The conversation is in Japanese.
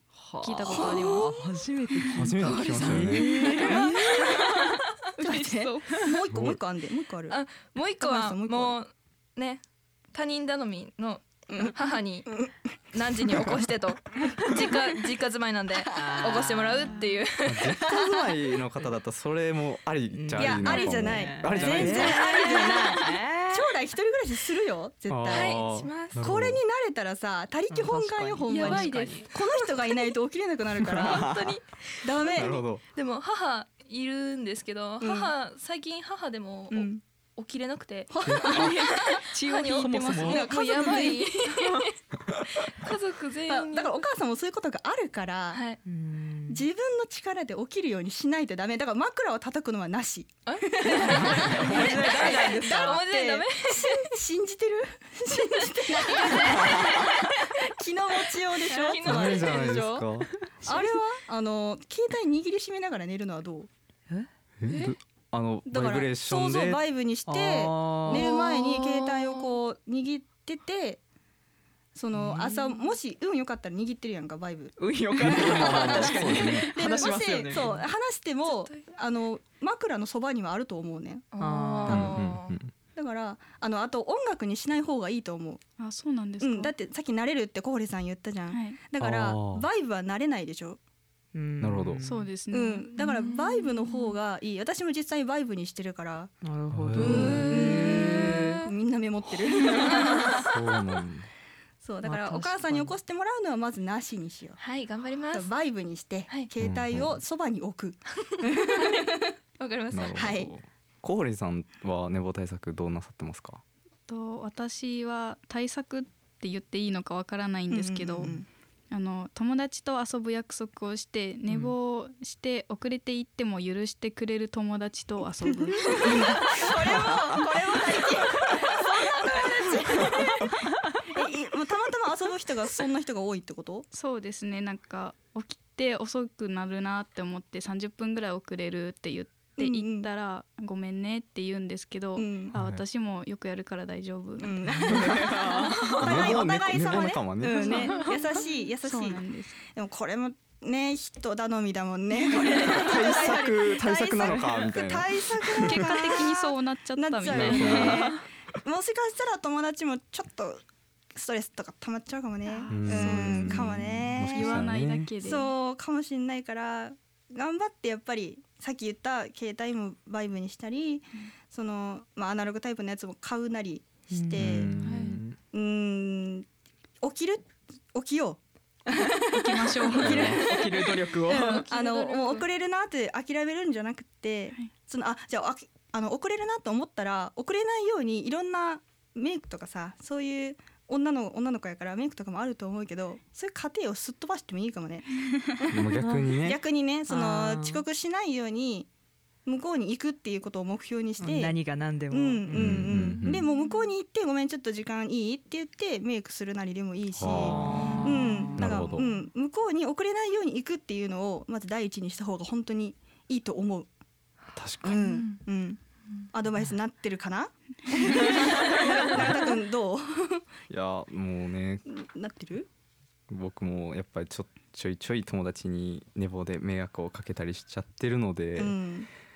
聞聞いたことありあま初めて聞いた初めて聞きましたよねちょっと待ってそうもう一個もう一個あんで、もう一個ある。あもう一個高橋はさんもう一個もうね他人頼みの母に何時に起こしてと実家実家住まいなんで起こしてもらうっていうまあ実家住まいの方だったらそれもありっちゃありなのかもいやありじゃないありじゃない全然ありじゃない 将来一人暮らしするよ絶あ対ーはいしますなるほどこれに慣れたらさ他力本願ようんほんやまばにいで確すこの人がいないと起きれなくなるから 本当にダメなるほどでも母いるんですけどうん母最近母でもうん起きれなくて血を引いてますそもそもねもうやばい家族全あ員にだからお母さんもそういうことがあるから、はいうん自分の力で起きるようにしないとダメだから枕を叩くのはなし あ面白いダメ信じてる信じてない気の持ちようでし ょ気のつダまメりじゃないですかあれはあの携帯握りしめながら寝るのはどうえどあのだかバイブレらーショそンうでそうバイブにして あー寝る前に携帯をこう握っててそのうん朝もし運良かったら握ってるやんかバイブ。運よかっ確かにねで話しますよねもしそう話してもあの枕のそばにはあると思うね。あーうんあうーんだからあのあと音楽にしない方がいいと思あそうなんう。でうすかん、だってさっき慣れるって小堀さん言ったじゃん。はいだからあーバイブは慣れないでしょ。ななるほどそうですねうん、だからバイブの方がいい。私も実際バイブにしてるから。なるほうど ーみんなメモってる。そうなんだそうだからまあお母さんに起こしてもらうのはまずなしにしよう。はい頑張りますバイブにして、はい携帯をそばに置く。わかりますなるほどはい小堀さんは寝坊対策どうなさってますかと私は対策って言っていいのかわからないんですけど、うんうんうんあの友達と遊ぶ約束をして寝坊して遅れて行っても許してくれる友達と遊ぶこれもこれも最近。そんな友達。え いもうたまたま遊ぶ人がそんな人が多いってこと？そうですねなんか起きて遅くなるなって思って30分ぐらい遅れるって言ってうんうん行ったら「ごめんね」って言うんですけど、うんあ私もよくやるから大丈夫、うん、お互いお互い様寝ね坊仲間ねうん、ね優しい優しいそうなんですでもこれもね人頼みだもんねこれ対策対策なのかみたいな対策なのか結果的にそうなっちゃったなっみちゃたうよいねな。もしかしたら友達もちょっとストレスとか溜まっちゃうかもねううんんかもねもしかし言たらわねないだけでそうかもしんないから頑張ってやっぱりさっき言った携帯もバイブにしたり、その、まあ、アナログタイプのやつも買うなりしてうんうん起きる起きよ行きましょう。起きる努力をう、あの努力もう遅れるなって諦めるんじゃなくて、はいそのあじゃああきあの遅れるなと思ったら遅れないようにいろんなメイクとかさそういう女の女の子やからメイクとかもあると思うけどそういう過程をすっ飛ばしてもいいかもねでも逆にね逆にねそのあー遅刻しないように向こうに行くっていうことを目標にして、何が何でうも、んうんうん、うんでもう向こうに行って「ごめんちょっと時間いい?」って言ってメイクするなりでもいいし、はあうん、だかなら、るほどうん、向こうに遅れないように行くっていうのをまず第一にした方が本当にいいと思う。確うかにん、うん、アドバイスなってるか な？中田君どいやもうねう？なってる？僕もやっぱりちょちょいちょい友達に寝坊で迷惑をかけたりしちゃってるので、うん、